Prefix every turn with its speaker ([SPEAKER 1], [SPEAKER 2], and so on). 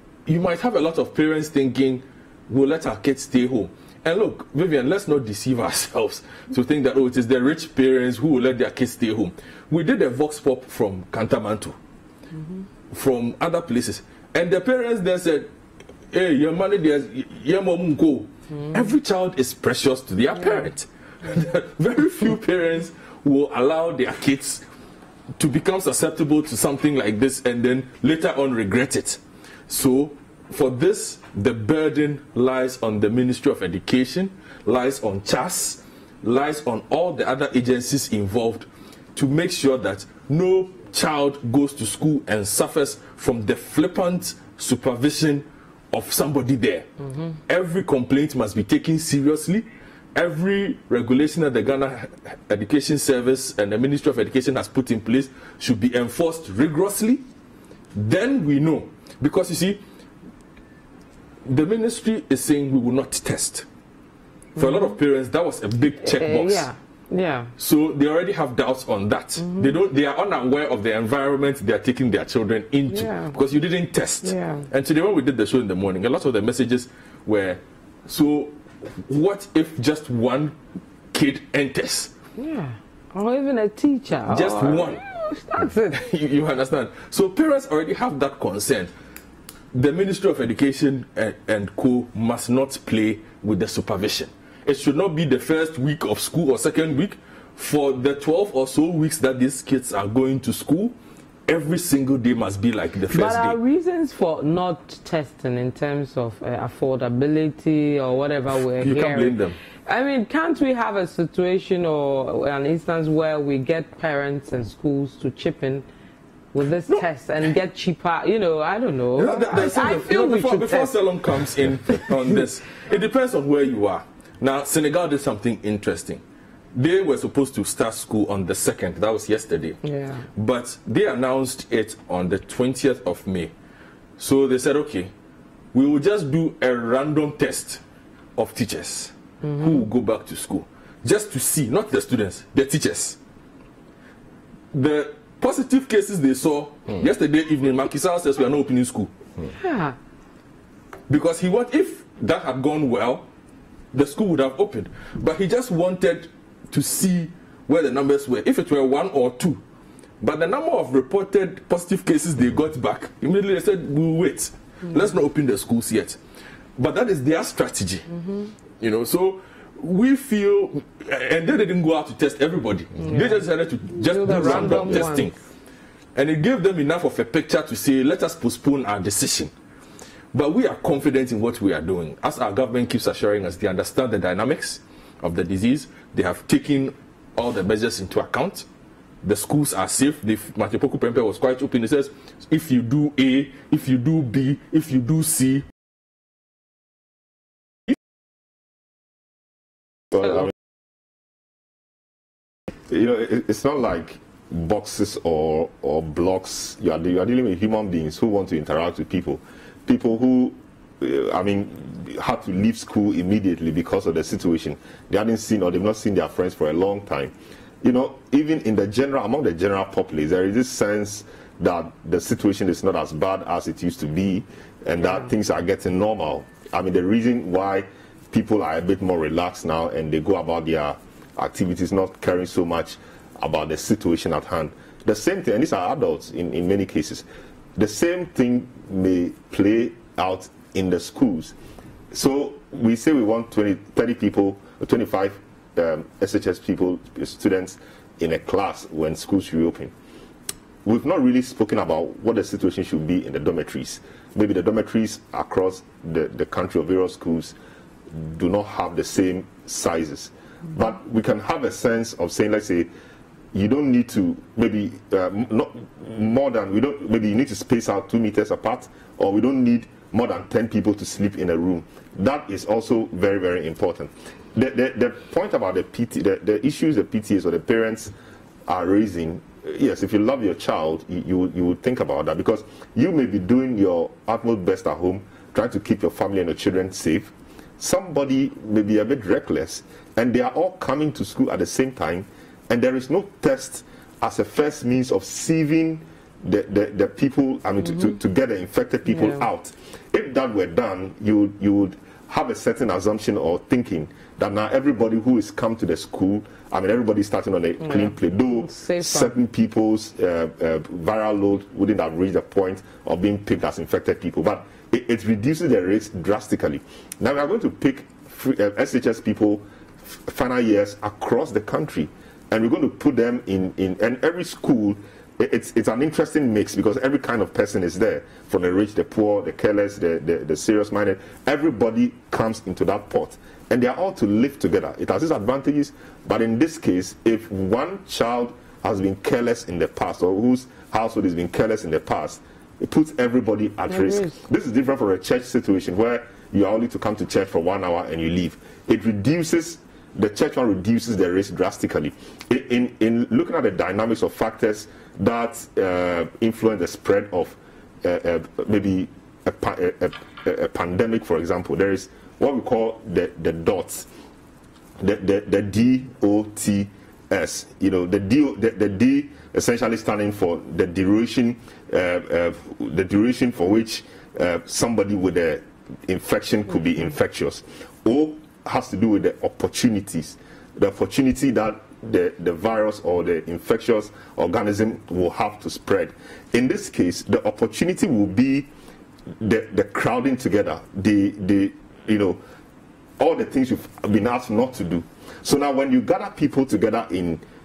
[SPEAKER 1] you might have a lot of parents thinking, we'll let our kids stay home. And look, Vivian, let's not deceive ourselves to think that, oh, it is the rich parents who will let their kids stay home. We did a vox pop from Kantamanto, mm-hmm. from other places. And the parents then said, hey, your money, there's, your mom go. Mm-hmm. Every child is precious to their yeah. parent. Very few parents will allow their kids to become susceptible to something like this and then later on regret it. So for this, the burden lies on the Ministry of Education, lies on CHASS, lies on all the other agencies involved to make sure that no child goes to school and suffers from the flippant supervision of somebody there. Mm-hmm. Every complaint must be taken seriously. Every regulation that the Ghana Education Service and the Ministry of Education has put in place should be enforced rigorously. Then we know. Because you see, the ministry is saying we will not test. For mm-hmm. a lot of parents, that was a big checkbox. Uh,
[SPEAKER 2] yeah. Yeah.
[SPEAKER 1] So they already have doubts on that. Mm-hmm. They don't. They are unaware of the environment they are taking their children into yeah. because you didn't test.
[SPEAKER 2] Yeah.
[SPEAKER 1] And today when we did the show in the morning, a lot of the messages were, so what if just one kid enters?
[SPEAKER 2] Yeah. Or even a teacher.
[SPEAKER 1] Just one.
[SPEAKER 2] That's it.
[SPEAKER 1] you, you understand? So parents already have that concern the Ministry of Education and, and, co must not play with the supervision. It should not be the first week of school or second week. For the 12 or so weeks that these kids are going to school, every single day must be like the first
[SPEAKER 2] but
[SPEAKER 1] day.
[SPEAKER 2] But are reasons for not testing in terms of uh, affordability or whatever we're
[SPEAKER 1] you
[SPEAKER 2] hearing? You
[SPEAKER 1] can't blame them.
[SPEAKER 2] I mean, can't we have a situation or an instance where we get parents and schools to chip in with this no. test and get cheaper. You know, I don't know.
[SPEAKER 1] No, I, I, feel no, before, before Salom comes in on this, it depends on where you are. Now, Senegal did something interesting. They were supposed to start school on the 2nd, that was yesterday.
[SPEAKER 2] Yeah.
[SPEAKER 1] But they announced it on the 20th of May. So they said, okay, we will just do a random test of teachers mm-hmm. who will go back to school just to see, not the students, the teachers. The positive cases they saw mm. yesterday evening, Macky Sall says we are not opening school.
[SPEAKER 2] Mm. Yeah.
[SPEAKER 1] Because he what if that had gone well, the school would have opened. But he just wanted to see where the numbers were. If it were one or two. But the number of reported positive cases they got back, immediately they said, we'll wait. Mm. Let's not open the schools yet. But that is their strategy. Mm-hmm. You know, so we feel, and then they didn't go out to test everybody. Yeah. They just decided to just do, do random testing. Ones. And it gave them enough of a picture to say, let us postpone our decision. But we are confident in what we are doing. As our government keeps assuring us, they understand the dynamics of the disease. They have taken all the measures into account. The schools are safe. The Matthew Opoku Prempeh was quite open. He says, if you do A, if you do B, if you do C,
[SPEAKER 3] you know, it's not like boxes or or blocks. You are you are dealing with human beings who want to interact with people, people who uh, I mean, had to leave school immediately because of the situation. They hadn't seen or they've not seen their friends for a long time. You know, even in the general, among the general populace, there is this sense that the situation is not as bad as it used to be and that things are getting normal. I mean, the reason why people are a bit more relaxed now and they go about their activities not caring so much about the situation at hand. The same thing, and these are adults in, in many cases, the same thing may play out in the schools. So we say we want 20, 30 people, 25 um, SHS people, students in a class when schools reopen. We've not really spoken about what the situation should be in the dormitories. Maybe the dormitories across the, the country of various schools do not have the same sizes. But we can have a sense of saying, let's say, you don't need to maybe uh, not more than we don't maybe you need to space out two meters apart, or we don't need more than 10 people to sleep in a room. That is also very, very important. The, the, the point about the PT, the, the issues the PTAs or the parents are raising, yes, if you love your child, you, you, you would think about that because you may be doing your utmost best at home, trying to keep your family and your children safe. Somebody may be a bit reckless, and they are all coming to school at the same time, and there is no test as a first means of sieving the, the, the people, I mean, mm-hmm. to, to, to, get the infected people yeah. out. If that were done, you, you would have a certain assumption or thinking that now everybody who is come to the school, I mean, everybody's starting on a yeah. clean plate. Though certain people's uh, uh, viral load wouldn't have reached the point of being picked as infected people, but it, it reduces the risk drastically. Now we are going to pick free, uh, SHS people final years across the country, and we're going to put them in, in and every school it's it's an interesting mix because every kind of person is there. From the rich the poor the careless the, the, the serious minded everybody comes into that pot. And they are all to live together. It has its advantages but in this case if one child has been careless in the past or whose household has been careless in the past it puts everybody at risk. this is different from a church situation where you are only to come to church for one hour and you leave. It reduces the church one reduces the risk drastically. In, in, in looking at the dynamics of factors that uh, influence the spread of uh, uh, maybe a, a, a, a, pandemic, for example, there is what we call the, the dots, the, the, the D-O-T-S. You know, the D, the, the D essentially standing for the duration, uh, uh, the duration for which uh, somebody with an infection could be infectious. O has to do with the opportunities, the opportunity that the, the virus or the infectious organism will have to spread. In this case, the opportunity will be the, the crowding together, the, the, you know, all the things you've been asked not to do. So now when you gather people together in